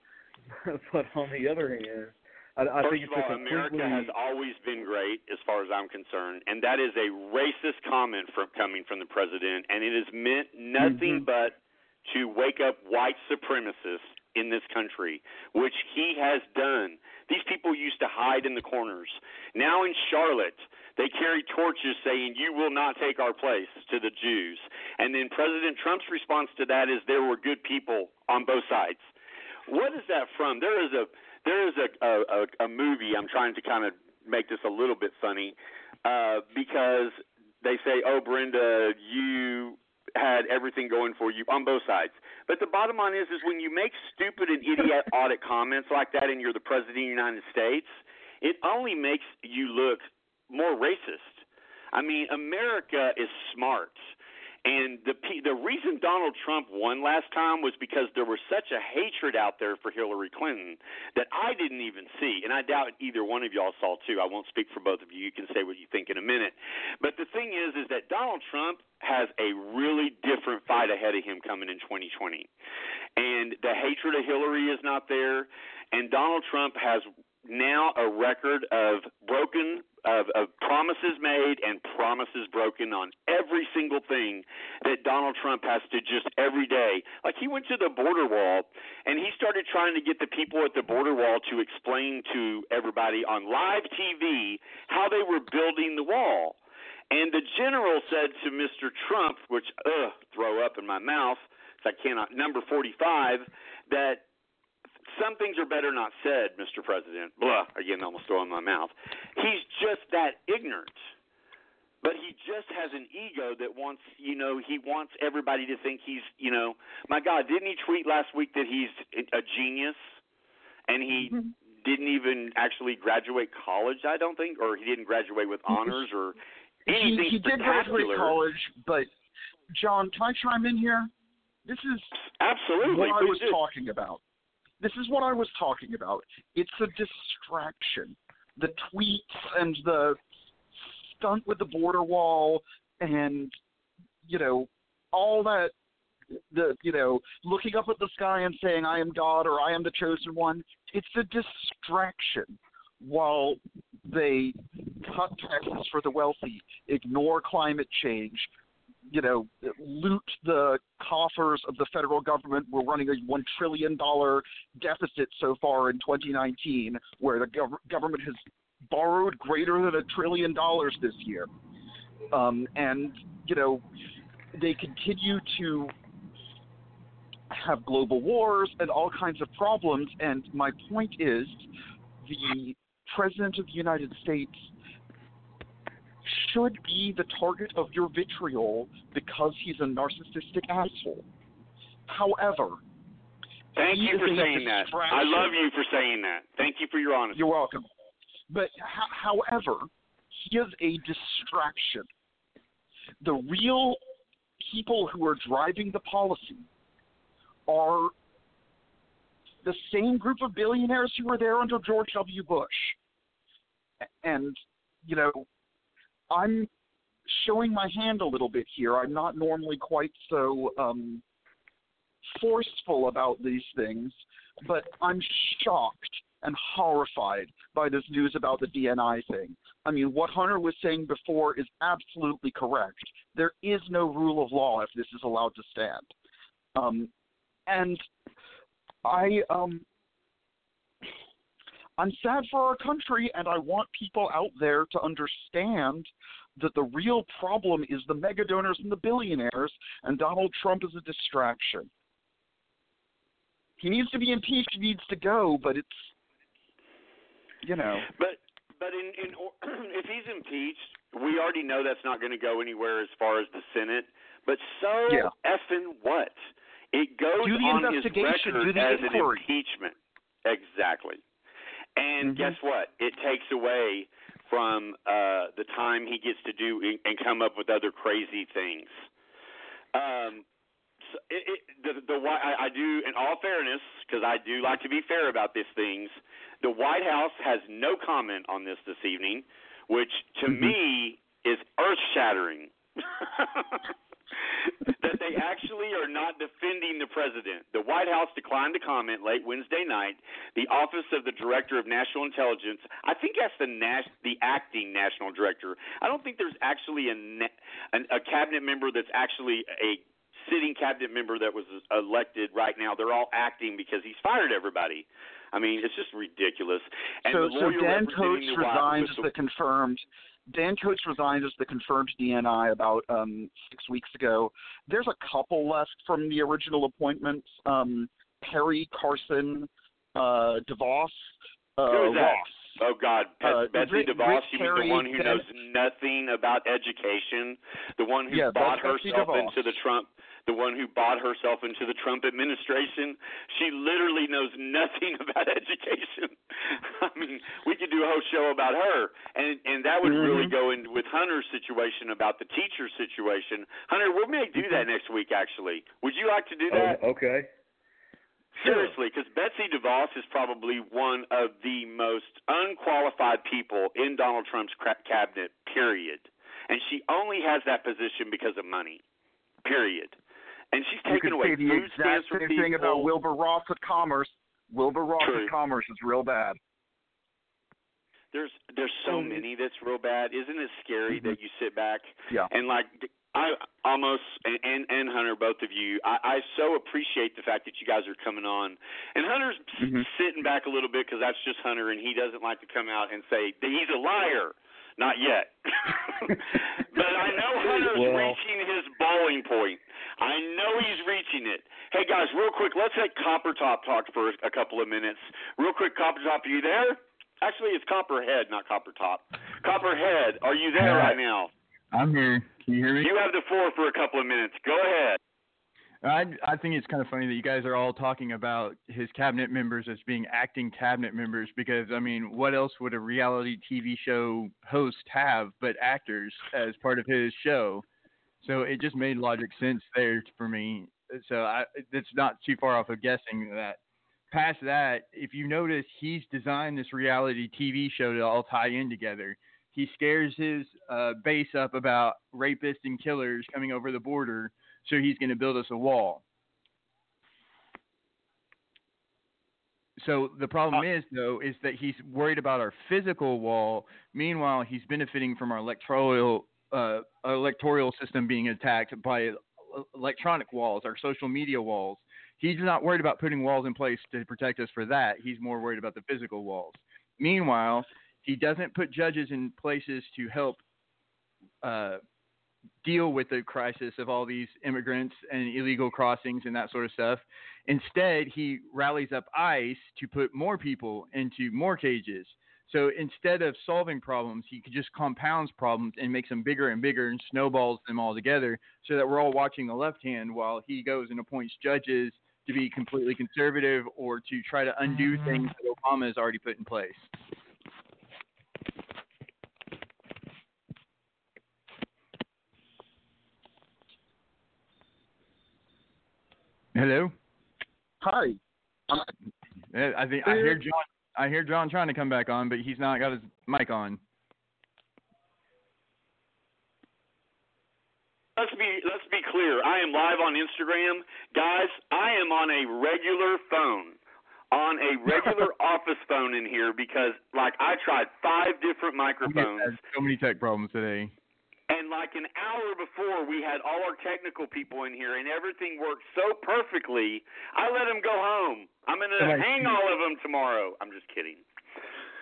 but on the other hand, I, I First think of it's all, completely America has always been great, as far as I'm concerned, and that is a racist comment from coming from the president, and it has meant nothing Mhm. but to wake up white supremacists in this country, which he has done. These people used to hide in the corners. Now in Charlotte, they carry torches saying, "You will not take our place" to the Jews. And then President Trump's response to that is, "There were good people on both sides." What is that from? There is a there is a a, a, a movie. I'm trying to kind of make this a little bit funny uh, because they say, "Oh, Brenda, you had everything going for you on both sides." But the bottom line is, is when you make stupid and idiotic comments like that, and you're the president of the United States, it only makes you look more racist. I mean, America is smart. And the the reason Donald Trump won last time was because there was such a hatred out there for Hillary Clinton that I didn't even see, and I doubt either one of y'all saw too. I won't speak for both of you. You can say what you think in a minute. But the thing is, is that Donald Trump has a really different fight ahead of him coming in 2020, and the hatred of Hillary is not there, and Donald Trump has now a record of broken of, of promises made and promises broken on every single thing that Donald Trump has to just every day. Like he went to the border wall and he started trying to get the people at the border wall to explain to everybody on live TV how they were building the wall. And the general said to Mr. Trump, which ugh, throw up in my mouth, I cannot number 45, that some things are better not said, Mr. President. Blah, again, almost throwing my mouth. He's just that ignorant. But he just has an ego that wants, you know, he wants everybody to think he's, you know, my God, didn't he tweet last week that he's a genius? And he mm-hmm. didn't even actually graduate college, I don't think, or he didn't graduate with honors or anything he, he did graduate college, but John, can I chime in here? This is Absolutely. what I was talking about. This is what I was talking about. It's a distraction. The tweets and the stunt with the border wall and you know all that the you know looking up at the sky and saying I am God or I am the chosen one. It's a distraction while they cut taxes for the wealthy, ignore climate change, you know, loot the coffers of the federal government. We're running a one trillion dollar deficit so far in 2019, where the gov- government has borrowed greater than a trillion dollars this year, um, and you know, they continue to have global wars and all kinds of problems. And my point is, the president of the United States should be the target of your vitriol because he's a narcissistic asshole. However, Thank you for saying that. I love you for saying that. Thank you for your honesty. You're welcome. But ho- however, he is a distraction. The real people who are driving the policy are the same group of billionaires who were there under George W. Bush. And, you know, I'm showing my hand a little bit here. I'm not normally quite so um, forceful about these things, but I'm shocked and horrified by this news about the DNI thing. I mean, what Hunter was saying before is absolutely correct. There is no rule of law if this is allowed to stand. Um, and I um, I'm sad for our country, and I want people out there to understand that the real problem is the mega donors and the billionaires, and Donald Trump is a distraction. He needs to be impeached. He needs to go, but it's you know. But but in in or- if he's impeached, we already know that's not going to go anywhere as far as the Senate. But so Yeah. effing what? It goes Do the on his investigation, record do the as inquiry. an impeachment. Exactly. And Mhm. guess what? It takes away from uh the time he gets to do and- and come up with other crazy things. Um so it, it, the the I, I do, in all fairness, because I do like to be fair about these things. The White House has no comment on this this evening, which to Mhm. me is earth shattering. that they actually are not defending the president. The White House declined to comment late Wednesday night. The Office of the Director of National Intelligence, I think that's the nas- the acting national director. I don't think there's actually a na- an, a cabinet member that's actually a sitting cabinet member that was elected right now. They're all acting because he's fired everybody. I mean, it's just ridiculous. And so, the so Dan Coats White- as the confirmed. Dan Coats resigned as the confirmed DNI about um, six weeks ago. There's a couple left from the original appointments: um, Perry, Carson, uh, DeVos, uh, Who is that? Ross. Oh God, Pet- Uh, Betsy Rick- DeVos. Rick She was the one who knows nothing about education. The one who Yeah, bought herself into the Trump. The one who bought herself into the Trump administration. She literally knows nothing about education. I mean, we could do a whole show about her, and and that would really Mhm. go in with Hunter's situation about the teacher situation. Hunter, we may do that next week. Actually, would you like to do that? Oh, okay. Seriously, because Betsy DeVos is probably one of the most unqualified people in Donald Trump's cabinet, period. And she only has that position because of money, period. And she's You taken away say the food exact stamps from same people. thing about Wilbur Ross at Commerce. Wilbur Ross True. at Commerce is real bad. There's there's so many that's real bad. Isn't it scary that you sit back Yeah. and like I almost and and, and Hunter, both of you, I, I so appreciate the fact that you guys are coming on. And Hunter's s- Mhm. sitting back a little bit because that's just Hunter, and he doesn't like to come out and say that he's a liar. Not yet. but I know Hunter's Well- reaching his bowling point. I know he's reaching it. Hey guys, real quick, let's let Copper Top talk for a couple of minutes. Real quick, Copper Top, are you there? Actually, it's Copperhead, not Copper Top. Copperhead, are you there Hi. right now? I'm here. Can you hear me? You have the floor for a couple of minutes. Go ahead. I I think it's kind of funny that you guys are all talking about his cabinet members as being acting cabinet members because I mean, what else would a reality TV show host have but actors as part of his show? So it just made logic sense there for me. So I it's not too far off of guessing that. Past that, if you notice, he's designed this reality TV show to all tie in together. He scares his uh, base up about rapists and killers coming over the border so he's going to build us a wall. So the problem is though is that he's worried about our physical wall. Meanwhile, he's benefiting from our electoral uh, electoral system being attacked by uh, electronic walls, our social media walls. He's not worried about putting walls in place to protect us for that. He's more worried about the physical walls. Meanwhile, he doesn't put judges in places to help uh, deal with the crisis of all these immigrants and illegal crossings and that sort of stuff. Instead, he rallies up ICE to put more people into more cages. So instead of solving problems, he just compounds problems and makes them bigger and bigger and snowballs them all together so that we're all watching the left hand while he goes and appoints judges to be completely conservative or to try to undo mm-hmm. things that Obama has already put in place. Hello. Hi. I'm, I think I hear John. I hear John trying to come back on, but he's not got his mic on. Let's be let's be clear. I am live on Instagram, guys. I am on a regular phone, on a regular office phone in here because, like, I tried five different microphones, so many tech problems today. And like an hour before, we had all our technical people in here, and everything worked so perfectly. I let them go home. I'm gonna Like- hang all of them tomorrow. I'm just kidding.